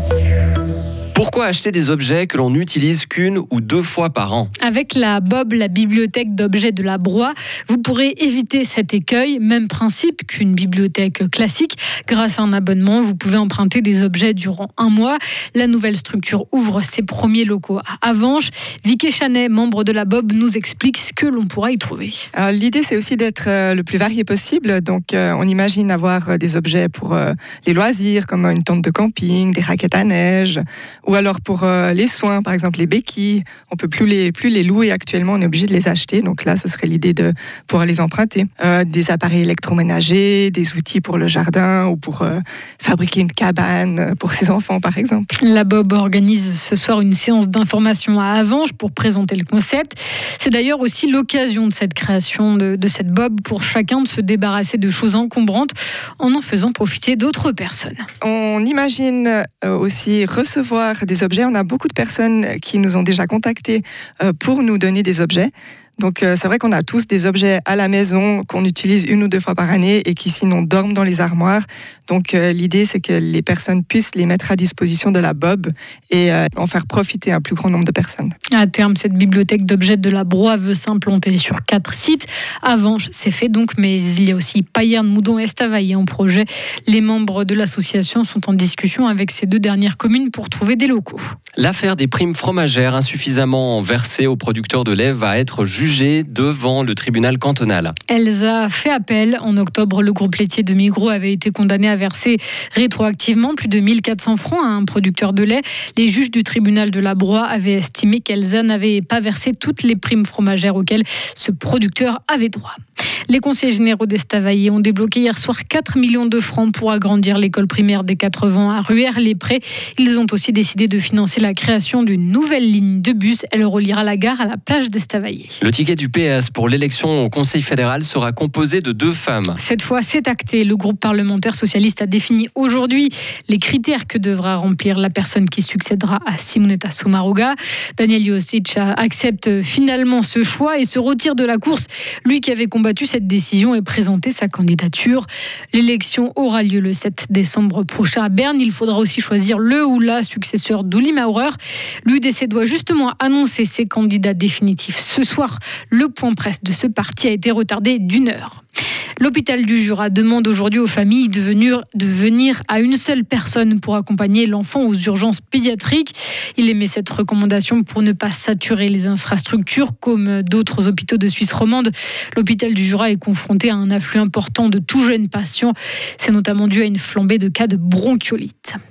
Pourquoi acheter des objets que l'on n'utilise qu'une ou deux fois par an Avec la Bob, la bibliothèque d'objets de la Broye, vous pourrez éviter cet écueil. Même principe qu'une bibliothèque classique. Grâce à un abonnement, vous pouvez emprunter des objets durant un mois. La nouvelle structure ouvre ses premiers locaux à Avanches. Vicky Chanet, membre de la Bob, nous explique ce que l'on pourra y trouver. L'idée, c'est aussi d'être euh, le plus varié possible. Donc, euh, on imagine avoir euh, des objets pour les loisirs, comme une tente de camping, des raquettes à neige ou alors pour euh, les soins, par exemple les béquilles, on peut plus les, plus les louer actuellement, on est obligé de les acheter. Donc là, ce serait l'idée de pouvoir les emprunter. Euh, des appareils électroménagers, des outils pour le jardin ou pour euh, fabriquer une cabane pour ses enfants, par exemple. La Bob organise ce soir une séance d'information à Avange pour présenter le concept. C'est d'ailleurs aussi l'occasion de cette création de, de cette Bob pour chacun de se débarrasser de choses encombrantes en en faisant profiter d'autres personnes. On imagine aussi recevoir des objets. On a beaucoup de personnes qui nous ont déjà contactés euh, pour nous donner des objets. Donc euh, c'est vrai qu'on a tous des objets à la maison qu'on utilise une ou deux fois par année et qui sinon dorment dans les armoires. Donc euh, l'idée c'est que les personnes puissent les mettre à disposition de la Bob et euh, en faire profiter un plus grand nombre de personnes. À terme, cette bibliothèque d'objets de la Broye veut s'implanter sur quatre sites. Avanches, c'est fait donc, mais il y a aussi Payerne, Moudon et Estavayer en projet. Les membres de l'association sont en discussion avec ces deux dernières communes pour trouver des locaux. L'affaire des primes fromagères insuffisamment versées aux producteurs de lait va être jugée devant le tribunal cantonal. Elsa fait appel. En octobre, le groupe laitier de Migros avait été condamné à verser rétroactivement plus de 1400 francs à un producteur de lait. Les juges du tribunal de la Broye avaient estimé qu'Elsa n'avait pas versé toutes les primes fromagères auxquelles ce producteur avait droit. Les conseillers généraux d'Estavayer ont débloqué hier soir 4 millions de francs pour agrandir l'école primaire des 80 à Ruère-les-Prés. Ils ont aussi décidé de financer la création d'une nouvelle ligne de bus. Elle reliera la gare à la plage d'Estavayer. Le ticket du PS pour l'élection au Conseil fédéral sera composé de deux femmes. Cette fois, c'est acté. Le groupe parlementaire socialiste a défini aujourd'hui les critères que devra remplir la personne qui succédera à Simonetta Sommaruga. Daniel Josic accepte finalement ce choix et se retire de la course. Lui qui avait combattu cette décision et présenté sa candidature. L'élection aura lieu le 7 décembre prochain à Berne. Il faudra aussi choisir le ou la successeur d'Uli Maurer. L'UDC doit justement annoncer ses candidats définitifs ce soir. Le point presse de ce parti a été retardé d'une heure. L'hôpital du Jura demande aujourd'hui aux familles de venir, à une seule personne pour accompagner l'enfant aux urgences pédiatriques. Il émet cette recommandation pour ne pas saturer les infrastructures comme d'autres hôpitaux de Suisse romande. L'hôpital du Jura est confronté à un afflux important de tout jeunes patients. C'est notamment dû à une flambée de cas de bronchiolite.